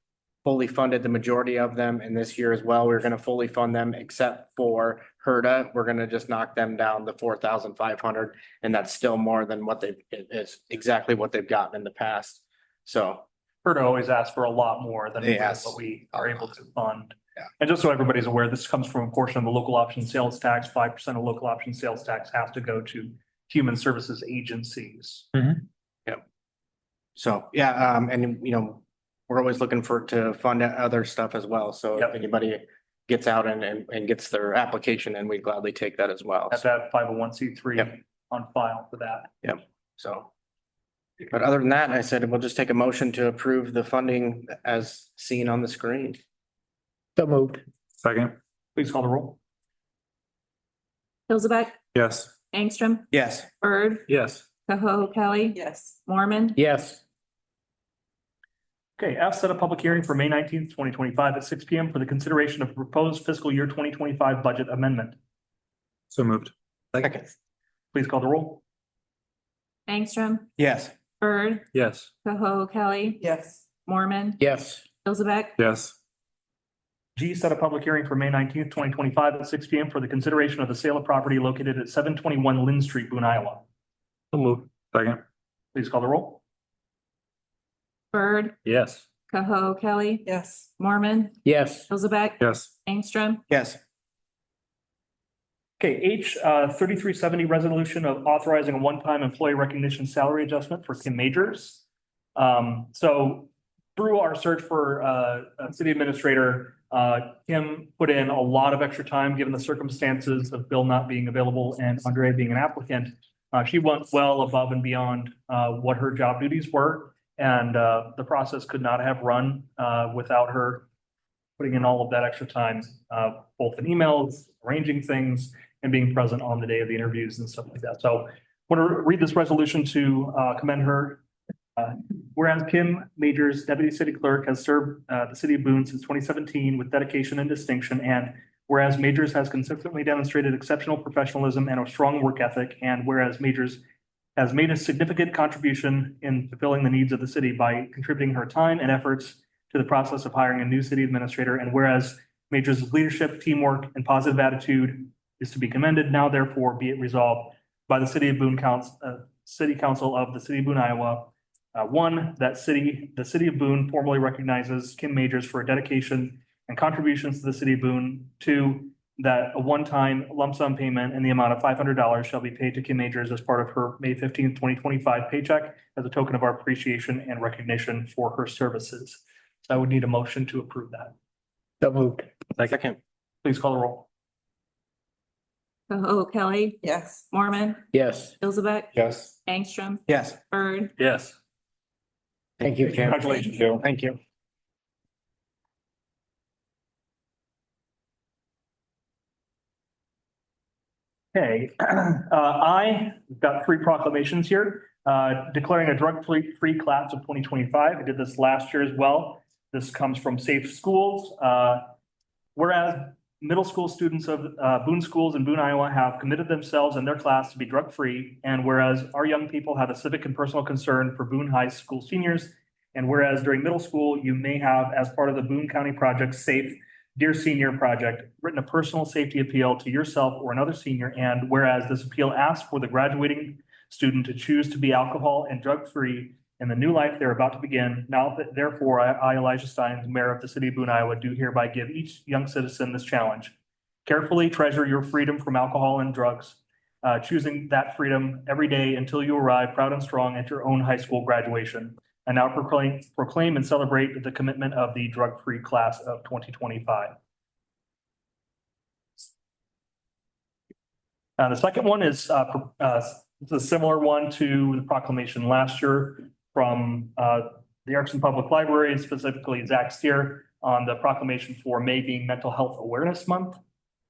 fully funded the majority of them, and this year as well, we're gonna fully fund them except for Herda. We're gonna just knock them down to four thousand five hundred, and that's still more than what they've, it is exactly what they've gotten in the past. So Herta always asks for a lot more than Yes. what we are able to fund. Yeah. And just so everybody's aware, this comes from a portion of the local option sales tax. Five percent of local option sales tax has to go to human services agencies. Hmm. So, yeah, um, and you know, we're always looking for, to fund other stuff as well. So if Yep. anybody gets out and, and, and gets their application and we gladly take that as well. Have to have five oh one C three Yep. on file for that. So. But other than that, I said, we'll just take a motion to approve the funding as seen on the screen. So moved. Second, Please call the roll. Hillsaback, yes. Angstrom, Yes. Bird, Yes. Koho Kelly, yes, Mormon, Yes, Okay, F set a public hearing for May nineteenth, twenty twenty-five at six P M for the consideration of proposed fiscal year twenty twenty-five budget amendment. So moved. Second. Please call the roll. Angstrom, Yes. Bird, Yes. Koho Kelly, yes, Mormon, yes, Hillsaback, Yes. G set a public hearing for May nineteenth, twenty twenty-five at six P M for the consideration of the sale of property located at seven twenty-one Lynn Street, Boone, Iowa. So moved. Second. Please call the roll. Bird, Yes. Koho Kelly, yes, Mormon, yes, Hillsaback, Yes. Angstrom, Yes. Okay, H, uh, thirty-three seventy resolution of authorizing a one-time employee recognition salary adjustment for Kim Majors. Um, so through our search for, uh, a city administrator, uh, Kim put in a lot of extra time, given the circumstances of Bill not being available and Andre being an applicant. Uh, she went well above and beyond, uh, what her job duties were. And, uh, the process could not have run, uh, without her putting in all of that extra time, uh, both in emails, arranging things, and being present on the day of the interviews and stuff like that. So want to read this resolution to uh, commend her. Uh, Whereas Kim Majors, Deputy City Clerk, has served uh, the city of Boone since twenty seventeen with dedication and distinction. And whereas Majors has consistently demonstrated exceptional professionalism and a strong work ethic. And whereas Majors has made a significant contribution in fulfilling the needs of the city by contributing her time and efforts to the process of hiring a new city administrator. And whereas Majors' leadership, teamwork, and positive attitude is to be commended. Now therefore be it resolved by the City of Boone Council, uh, City Council of the City of Boone, Iowa. Uh, one, that city, the City of Boone formally recognizes Kim Majors for her dedication and contributions to the City of Boone. Two, that a one-time lump sum payment in the amount of five hundred dollars shall be paid to Kim Majors as part of her May fifteenth, twenty twenty-five paycheck as a token of our appreciation and recognition for her services. So I would need a motion to approve that. so moved. Second. Please call the roll. Koho Kelly, yes, Mormon, Yes, Hillsaback, Yes. Angstrom, Yes. Bird, Yes. thank you, Kim. Congratulations. Thank you. Okay, uh, I, we've got three proclamations here, uh, declaring a drug-free, free class of twenty twenty-five. I did this last year as well. This comes from Safe Schools. Uh, whereas middle school students of, uh, Boone Schools in Boone, Iowa have committed themselves and their class to be drug-free. And whereas our young people have a civic and personal concern for Boone High School seniors. And whereas during middle school, you may have, as part of the Boone County Project Safe Dear Senior Project, written a personal safety appeal to yourself or another senior, and whereas this appeal asks for the graduating student to choose to be alcohol and drug-free in the new life they're about to begin, now that therefore I, I, Elijah Stein, Mayor of the City of Boone, Iowa, do hereby give each young citizen this challenge. Carefully treasure your freedom from alcohol and drugs, uh, choosing that freedom every day until you arrive proud and strong at your own high school graduation. And now proclaim, proclaim and celebrate the commitment of the drug-free class of twenty twenty-five. Uh, the second one is, uh, pro- uh, it's a similar one to the proclamation last year from, uh, the Erickson Public Library and specifically Zach Steer on the proclamation for May being Mental Health Awareness Month.